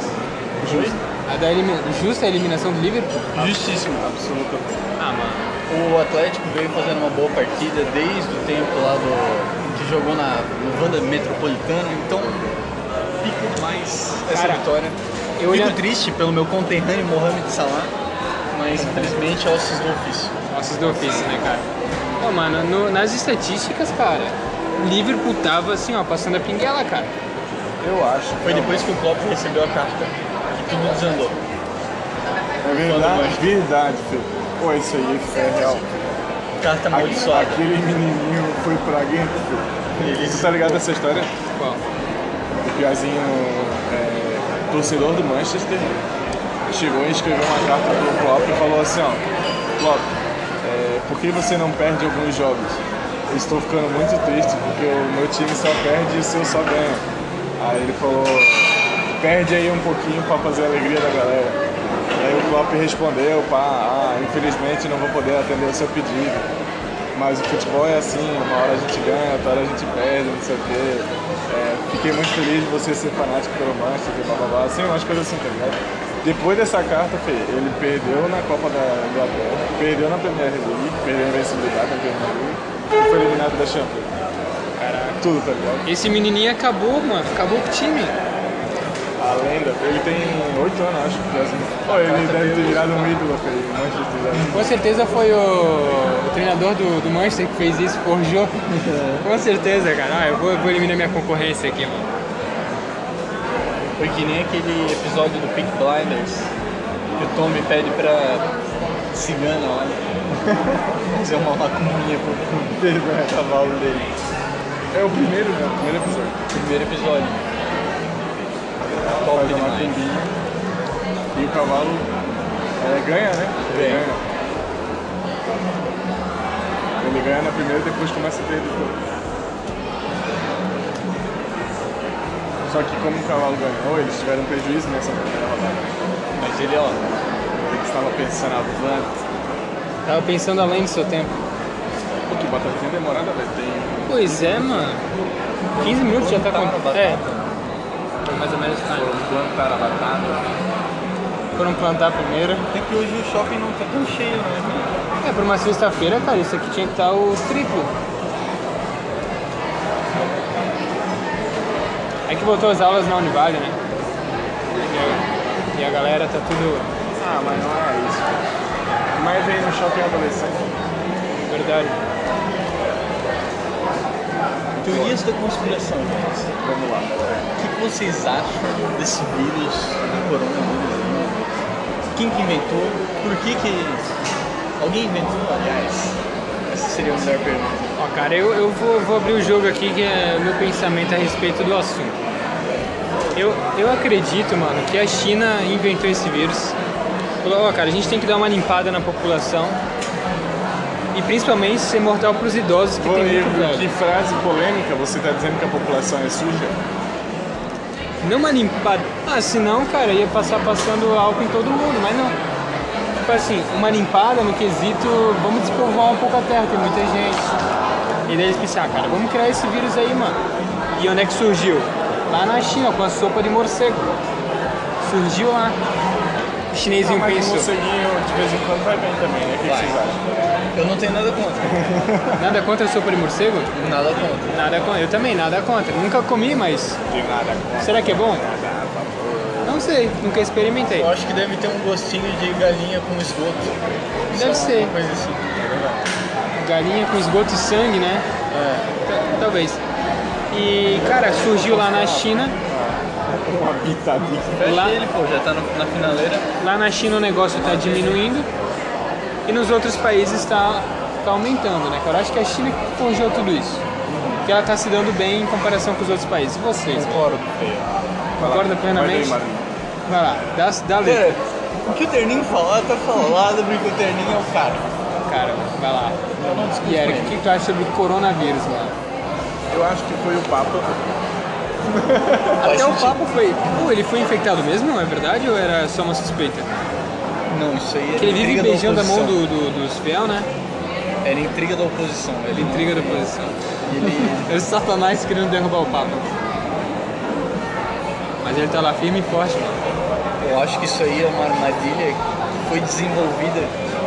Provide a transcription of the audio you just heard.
Justo. A da elimi... Justa a eliminação do Liverpool? Justíssimo. Absoluta. Ah, mano. O Atlético veio fazendo uma boa partida desde o tempo lá do. que jogou na, no Wanda Metropolitano, então fico mais essa Cara, vitória. eu Eu fico olha- triste pelo meu conterrâneo Mohamed Salah, mas infelizmente é ossos do ofício. Nossos do ofício, né, cara? Não, mano, no- nas estatísticas, cara, Liverpool tava assim, ó, passando a pinguela, cara. Eu acho. Foi depois que o Klopp recebeu a carta que tudo desandou. É verdade. Quando Verdade, filho. Pô, isso aí é real. Carta amaldiçoada. Aquele menininho foi pra guerra, filho. Ele Tu tá ligado nessa história? Bom, O Piazinho, é, torcedor do Manchester, chegou e escreveu uma carta pro Klopp e falou assim, ó, Klopp, é, por que você não perde alguns jogos? Eu estou ficando muito triste porque o meu time só perde e o seu só ganha. Aí ele falou, perde aí um pouquinho pra fazer a alegria da galera. E aí o Klopp respondeu, pá, ah, infelizmente não vou poder atender o seu pedido. Mas o futebol é assim, uma hora a gente ganha, outra hora a gente perde, não sei o quê. É, fiquei muito feliz de você ser fanático pelo Manchester, blá blá blá, assim, umas coisas assim, tá ligado? Depois dessa carta, Fê, ele perdeu na Copa da Inglaterra, perdeu na Premier League, perdeu a invencibilidade na Premier League e foi eliminado da Champions. caraca. Tudo, tá ligado? Esse menininho acabou, mano. Acabou com o time. A lenda, ele tem 8 anos, acho, que assim. Ó, ele deve ter virado um ídolo, Fê, em Manchester. né? Com certeza foi o, o treinador do, do Manchester que fez isso, forjou. Com certeza, cara. Ah, eu vou, eu vou eliminar minha concorrência aqui, mano. Foi que nem aquele episódio do Pink Blinders que o Tommy pede pra cigana lá fazer uma lacuninha pro pro cavalo dele. É o primeiro, né? O primeiro episódio. Primeiro episódio. Top Faz uma demais. combinha. E o cavalo é, ganha, né? Ele Ganha. Ele ganha na primeira e depois começa a perder tudo. Só que como o cavalo ganhou, eles tiveram prejuízo nessa primeira rodada. Mas ele, ó, Eles estavam pensando ah, avanço. Tava pensando além do seu tempo. Pô, que batata tem um demorada, velho. Tem um Pois é, mano. 15 minutos já tá Plantaram com. batata. É. Foi mais ou menos né? time. plantar a batata. Foram plantar primeiro. é que hoje o shopping não tá tão cheio, né? É, pra uma sexta-feira, cara, isso aqui tinha que estar o triplo. É que botou as aulas na Univale, né? E a, e a galera tá tudo. Ah, mas não é isso. Mas aí no shopping adolescente. Verdade. Teorias da conspiração, gente. Vamos lá. O que que vocês acham desse vírus do coronavírus? né? Quem que inventou? Por que que... Alguém inventou, aliás? Essa seria a melhor pergunta. Ó, cara, eu, eu vou, vou abrir o jogo aqui, que é o meu pensamento a respeito do assunto. Eu, eu acredito, mano, que a China inventou esse vírus. Falou, ó, cara, a gente tem que dar uma limpada na população. E principalmente ser mortal pros idosos que Ô, tem muito Igor, velho. que frase polêmica, você tá dizendo que a população é suja? Não uma limpada. Ah, senão, cara, ia passar passando álcool em todo mundo, mas não. Tipo assim, uma limpada no quesito, vamos despovoar um pouco a terra, tem muita gente. E daí eles pensaram, ah, cara, vamos criar esse vírus aí, mano. E onde é que surgiu? Lá na China, com a sopa de morcego. Surgiu lá. O Ah, chinesinho mas o pensou, morceguinho de vez em quando vai bem também, né? O que, que Vai. vocês acham? Eu não tenho nada contra. nada contra a sopa de morcego? Nada contra. Nada contra. Eu também, nada contra. Nunca comi, mas De nada contra. será que é bom? Não sei, nunca experimentei. Eu acho que deve ter um gostinho de galinha com esgoto. Deve Só ser. Uma coisa assim. Galinha com esgoto e sangue, né? É. Tal- Talvez. E, cara, surgiu lá na China. Uma bitadinha. Fecha Lá- ele, pô, já tá no- na finaleira. Lá na China o negócio está diminuindo e nos outros países está tá aumentando, né, cara? Eu acho que a China que forjou tudo isso. Que ela está se dando bem em comparação com os outros países. E vocês, cara? Concordo. Concorda plenamente? Vai daí, Marinho. Vai lá, dá, dá a letra, É, o que o Terninho falar tá falado, porque o Terninho é o cara. cara. Vai lá. Eu não discuto E com Eric, o ele. que que tu acha sobre coronavírus, mano? Eu acho que foi o Papa. Até o sentido. papo foi. Pô, ele foi infectado mesmo, é verdade? Ou era só uma suspeita? Não, isso aí Porque era ele vive intriga da beijando a mão oposição. do, do, dos fiel, né? Era intriga da oposição. Ele, Intriga da oposição. ele É o Satanás querendo derrubar o Papa. Mas ele tá lá firme e forte, mano. Eu acho que isso aí é uma armadilha que foi desenvolvida